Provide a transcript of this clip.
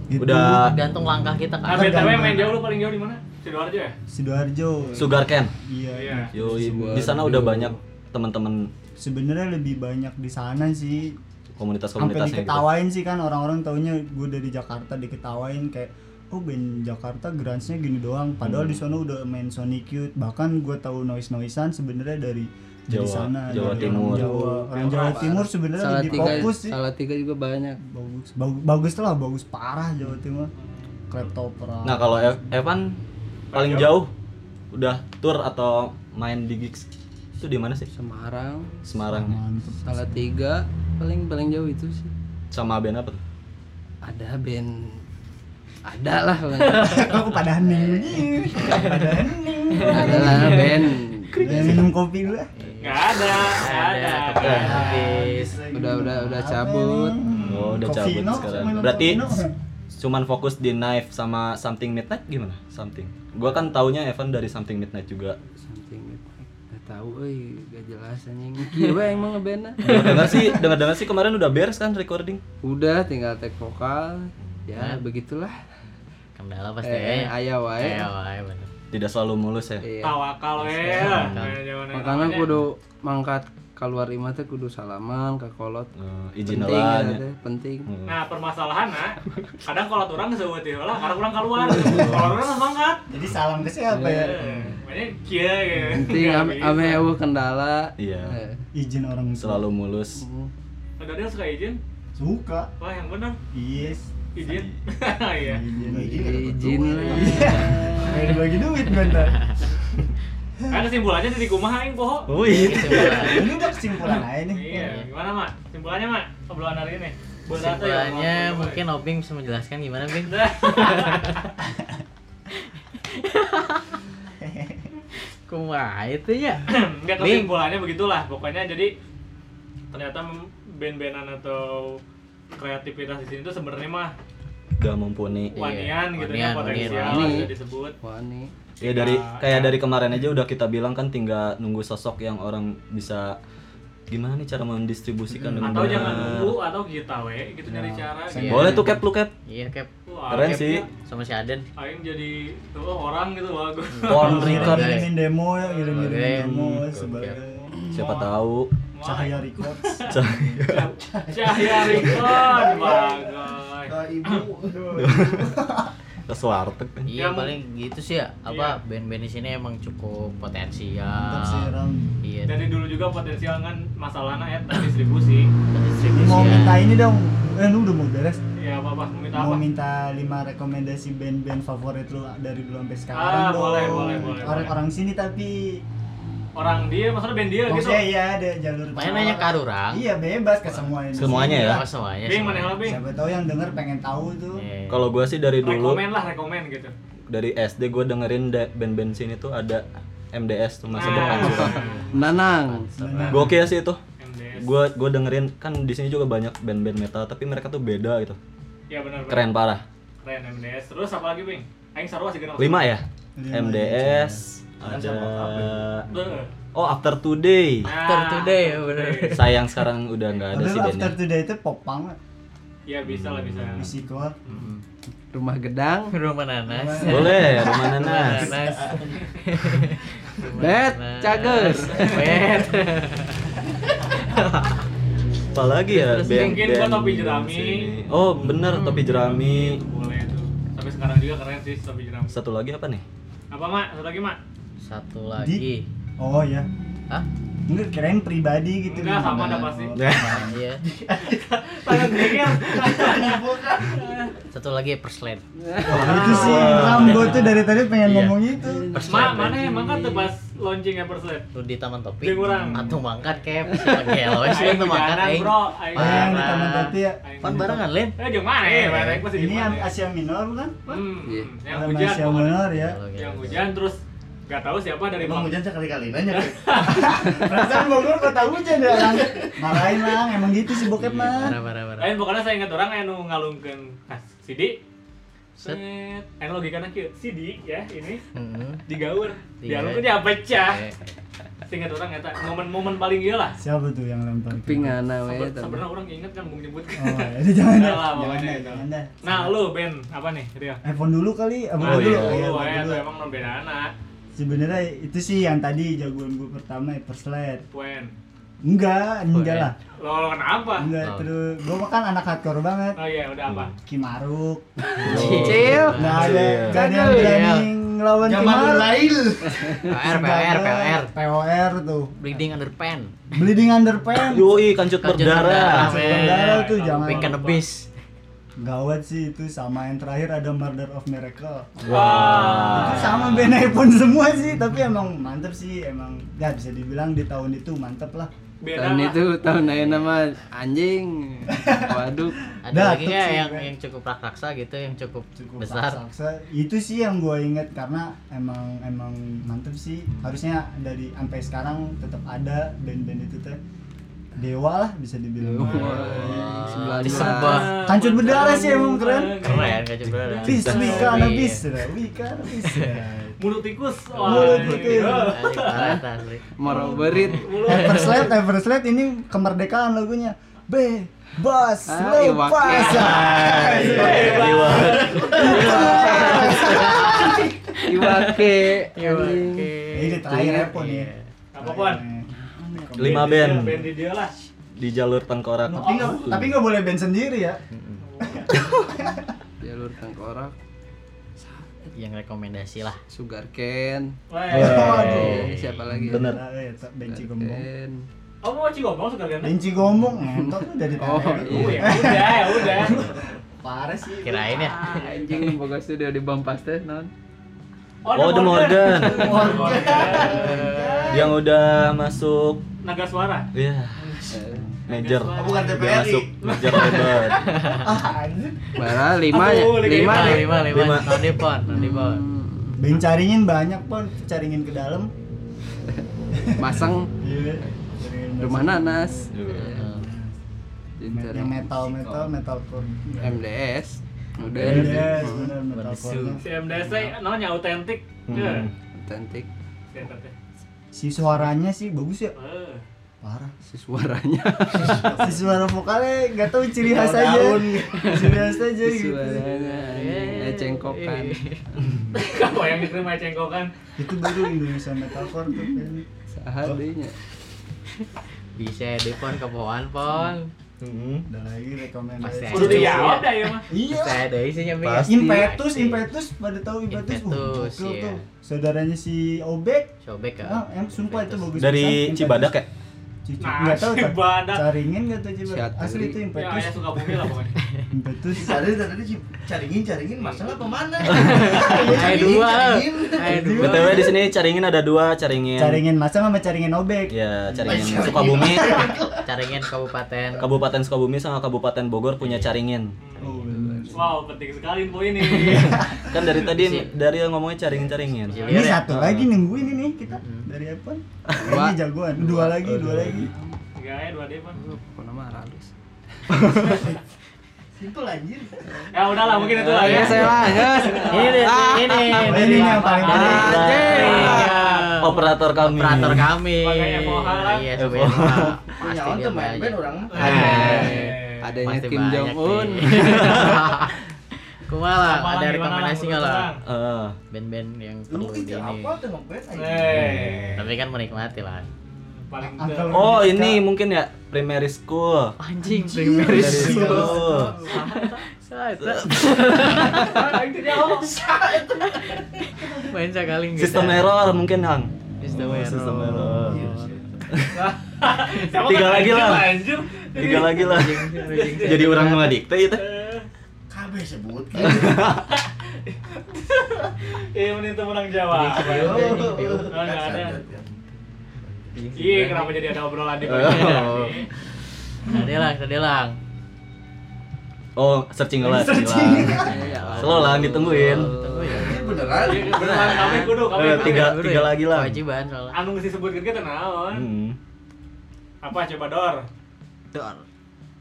gitu. Udah Tergantung langkah kita Nah, kan. BTW main jauh lu paling jauh di mana? Sidoarjo ya? sidoarjo Sugarcane. iya Iya. Yo, di sana udah banyak teman-teman sebenarnya lebih banyak di sana sih sampai komunitas-komunitasnya gitu. diketawain sih kan orang-orang taunya gue dari Jakarta diketawain kayak oh band Jakarta grunge-nya gini doang padahal Hmm. di sana udah main Sonic Youth bahkan gue tahu noise noisean sebenarnya dari dari Jawa- sana Jawa dari Timur. orang Jawa orang Jawa Timur sebenarnya salah lebih tiga fokus sih salah tiga juga banyak bagus bagus, bagus tuh lah bagus parah Jawa Timur kleptopra Nah, kalau Ev- Evan paling jauh udah tour atau main di gigs itu di mana sih? Semarang Semarang mantep salah tiga paling paling jauh itu sih sama band apa tuh? ada band ada lah aku pada hening begini pada hening ada lah band Udah minum kopi dulu ah. Nggak ada, nggak ada. Ada. Habis. udah udah udah cabut Hmm. Oh, udah cabut Cofino, sekarang. minum Berarti Cofino. cuman fokus di Knife sama Something Midnight gimana? Something. Gua kan taunya Evan dari Something Midnight juga. something with gak tahu euy gak jelas anjing kieu emang ngebandna Dengar-dengar sih, dengar-dengar sih kemarin udah beres kan recording. udah tinggal tag vokal ya begitulah Kendala pasti eh, eh ya. aya wae Iya wae bener. Tidak selalu mulus ya. Iya. Tawakal ya. Main jauh, main makanya jauh. kudu mangkat keluar imah teh kudu salaman ke kolot Eh, izin penting lah. ya, teh, penting Nah, permasalahan nah, kadang kalau orang sewa teh lah, karena orang keluar. Kalau orang nggak mangkat. jadi salam ke siapa ya Iya. Mainnya kia gitu. penting Nggak ame bisa. ame eueuh kendala Iya. Eh, izin orang tua. Selalu mulus. Ada dia suka izin? suka Wah, yang benar. yes Izin. Iya. izin lah Main bagi duit bentar Kan kesimpulannya jadi kumaha aing poho. Oh iya. ya, ini udah kesimpulan aja nih Iya, gimana, Mak? Kesimpulannya, Mak? Obrolan hari ini. Buat satu ya, Kesimpulannya Mak. mungkin Obing bisa menjelaskan gimana Bing? Kumaha itu ya? Enggak Bing. kesimpulannya begitulah. Pokoknya jadi ternyata mem- band-bandan atau kreativitas di sini tuh sebenarnya mah Udah mumpuni. wanian gitu ya wanian, potensial wanian. bisa disebut. wani Ya dari kan. kayak dari kemarin aja udah kita bilang kan tinggal nunggu sosok yang orang bisa gimana nih cara mendistribusikan dengan Hmm. Atau benar. jangan nunggu atau kita we gitu nyari cara. gitu. Boleh tuh cap lu cap. Iya Cap Wah, Keren Cap, sih. sama si Aden. Aing jadi tuh oh, orang gitu wah gua. Pon record. ngirimin demo ya ngirimin Oke. demo Oke. sebagai Iya. Siapa tahu. cahaya records Cahya Rikon, bagus. Ke ibu. Terus warteg. Ya, Iya mung- paling gitu sih ya. Iya. Apa band-band di sini emang cukup mantap sih potensial. Ram Iya. Dari dulu juga potensial kan masalahnya eta distribusi. terdistribusi mau ya. minta ini dong eh lu udah mau beres Ya apa-apa mau minta mau apa? minta lima rekomendasi band-band favorit lu dari dulu sampai sekarang Ah, dong. boleh, boleh, boleh, orang orang sini tapi orang dia maksudnya band dia gitu Maksudnya iya ada jalur Main nanya ke Arurang. Iya bebas ke semua ini. Semuanya ya? Oh, semuanya. Bing mana yang semuanya. lo Bing? Siapa tahu yang denger pengen tahu tuh. Iya. Kalau gua sih dari dulu Rekomen lah, rekomen gitu dari SD gua dengerin da- band-band sini tuh ada MDS tuh masih Nah. berpancuran. Nanang Gokil sih itu. MDS Gua gua dengerin kan di sini juga banyak band-band metal tapi mereka tuh beda gitu. Iya benar benar. Keren parah. Keren MDS Terus apa lagi Bing? Aing sarwa sih kenal Lima ya? Lima MDS ada Beuh. Oh After Today. Nah, After today ya, bener. today. Sayang sekarang udah nggak ada Padahal sih after bandnya. today itu popang lah. Iya bisa lah bisa Mm-hmm. Musikal. Rumah Gedang Rumah nanas. Boleh, Rumah Nanas. Nanas. Bet Cager Bet. Apalagi ya Terus band, mungkin gua band topi di jerami. sini. Oh bener topi jerami. Itu Boleh tuh Tapi sekarang juga keren sih Tapi jeram Satu lagi apa nih? Apa Mak? Satu lagi Mak? Satu lagi. Oh ya. Hah? Enggak keren pribadi gitu. Enggak sama ada pasti Iya. Tangan geger Satu lagi perslen. Itu sih Rambo tuh dari tadi pengen Iya. ngomong itu. Mak mana yang mangkat tuh pas launching ya, Eversled? Lu di taman topi. Di kurang. Atau mangkat kep. Pakai LOS lu Aing tuh Oh, eh, iya, mangkat hujanan, aing. bro. Aing Oh, yang di Parah. Taman Topi ya. Aing- Pan barengan Len. Eh jeng mana ya? Mana yang masih di Ini yang mana ya? Asia Minor bukan? Hmm, Iya. yang Orang hujan Asia pokoknya. Minor ya. yang hujan terus gak tahu siapa dari Emang Bang hujan sekali-kali nanya. Perasaan Bogor kota hujan ya lang. Marahin lang, emang gitu sih bokep mah. Parah parah parah. lain Eh, pokoknya saya ingat orang anu ngalungkeun kas CD set Set. anu logikana kieu CD ya ini Heeh. digaur Iya. dialungkeun dia pecah Iya. ingat orang eta momen-momen paling ieu lah Siapa tuh yang lempar? Pingana we Sabe- sebenarnya orang inget kan bung nyebut iya, Oh, itu jangan Udah dah. lah, Jangan pokoknya dah, itu. jangan dah. nah lu Ben apa nih Rio iPhone dulu kali, apa Nah, iya, dulu? Iya, dulu, apa ya, dulu? tuh emang berbeda anak Sebenarnya itu sih yang tadi jagoan gue pertama Eversled. Wen Enggak, enggak ya? lah. lo lo kenapa Enggak Oh. terus gue makan anak hardcore banget. oh iya udah apa Kimaruk. Cicil Enggak ada, Iya. enggak ada yang berani ngelawan Zaman Kimaruk. Ulail. POR POR Enggak ada. POR. POR tuh. Bleeding underpants. Bleeding underpants. Yoi kancut Kancut berdarah. berdarah. Masuk penjara tuh Kalau jangan. Pick and a beast. Gawat sih itu sama yang terakhir ada Murder of Miracle. wah Itu sama band iPhone semua sih, tapi emang mantep sih, emang ya bisa dibilang di tahun itu mantep lah. beda Tahun lah. itu tahun lain nama anjing. Waduh. Ada Dah, lagi tuh nggak sih, yang Ben. yang cukup raksasa gitu, yang cukup, Cukup besar? raksasa. Itu sih yang gue inget karena emang emang mantep sih. Harusnya dari sampai sekarang tetap ada band-band itu teh dewa lah bisa dibilang. Iya. Sebelah Disembah. Kancut berdarah sih emang keren. Keren kan coba Iya. ada. Bis, wika, bis, wika, bis. mulut tikus Mulut Wah, gitu. tikus. iya. Asli banget, asli. Mau berit. Eversled, Eversled ini kemerdekaan lagunya. B, iya, bas, Iya. Ah, lepas. Iwaki. Iya, Iwake. Oke. Ini terakhir Epon ya. Apa pun? Lima band. Band di dia lah. Di jalur tengkorak. Tapi nggak, tapi nggak boleh band sendiri ya. Hmm. Jalur tengkorak. Yang rekomendasi lah. Sugar Cane. Waduh. Eh, siapa lagi? Iya. Bener. Iya, Benci gombong. Cane. Oh mau cigobong suka ganda? Benci gombong, entok tuh dari Oh, tadi. Oh, ya udah ya udah. Parah sih. Kirain ya. Anjing bogas tuh dia di Bampas teh non. Oh, The Morgan. Yang udah masuk Naga suara. ya Eh, major. Oh, bukan Udah TPRI. masuk major label. Ah, anjir. Bara lima ya. Aduh, Lima Lima, nih. lima, Lima. lima. Tahun depan, tahun depan. Band caringin banyak pun, caringin ke dalam. Masang Iya. Caringin masuk. rumah nanas. Iya. Iya. Yang metal, metal, metalcore. MDS. Udah. Yes, Hmm. Iya, benar metalcore. Si MDC namanya autentik. Hmm. Ya. Otentik. Setan teh. Si suaranya sih bagus ya. Eh. Parah. Si suaranya. si suara vokalnya nggak tahu ciri khas aja ciri khas aja Si gitu suaranya. Eh cengkokan. Apa yang dikirim aja cengkokan? itu baru Indonesia metalcore tuh kayaknya. Sahadinya. Bisa ya depan ke pohon, pon. Hmm. udah lagi rekomendasi Pasti Udah Iya. dijawab dah ya mah. iya Bisa ada isinya Bi. Pasti. impetus impetus pada tahu impetus uh Impetus, gokil iya. tuh saudaranya si Obek Sobek ya. ah em sumpah itu bagus Dari pisan, Impetus. Cibadak ya? Cici Nah, nggak tahu tak Cibadak. caringin nggak tuh Cibadak Ciaturi. asli Ya, itu ayah impetus suka bumi lah pokoknya. ya. Impetus Cari tadi sih caringin caringin masalah apa mana? Ayah dua, ayah dua. btw di sini caringin ada dua caringin caringin masa sama caringin obek ya caringin Sukabumi Caringin kabupaten. Kabupaten Sukabumi sama Kabupaten Bogor punya caringin oh, iya, bener. Wow, penting sekali info ini. kan dari tadi dari yang ngomongnya Iya. caringin caringin Iya, ini satu lagi nungguin ini kita dari apa Dua. ini jagoan dua lagi dua lagi Tiga ya, dua deh, Pan. Kok nama halus. Simpel anjir. Ya udahlah, mungkin itu lah Iya, ya. Ini deh, ini Ini yang paling dari- penting. dari- Iya. dari- Ah, operator kami operator kami. Sebagai FOH lah. Iya, FOH. sebagai FOH. Punya Pasti orang dia tuh main band banyak. orang. Eh, Adanya Pasti Kim banyak Jong Un. nih. Kumala, apaan ada gimana rekomendasi nggak menurut lah? orang? Eh, Band-band yang Lu perlu di kerja ini. apa tuh ngeband aja? Eh, Tapi kan menikmati lah. paling Uncle oh ini mungkin ya primary school Anjing, primary primeris. school Saya itu Ah, itu dia, oh. main sekali nggak sistem ada. error mungkin Iya, yang Sistem Oh, error. sistem error. Sama Tiga kan lagi anjir lah. Anjir. tiga lagi lah jadi orang iya, ngeladikte itu Eh, KB sebut. Iya, ini tuh menang Jawa. Oh, nggak ada. Iya, kenapa jadi ada obrolan di ya? bagian Oh. ini? Sadelang, sadelang. oh searching lah searching lah. Iya, slow lah ditungguin Tunggu ya. Ini beneran. Iya, beneran, kami kudu, kami Eh, kudu. tiga Dulu tiga ya, lagi lah Kewajiban soalnya. Anu nggak disebut kita naon? Hmm. Apa coba dor?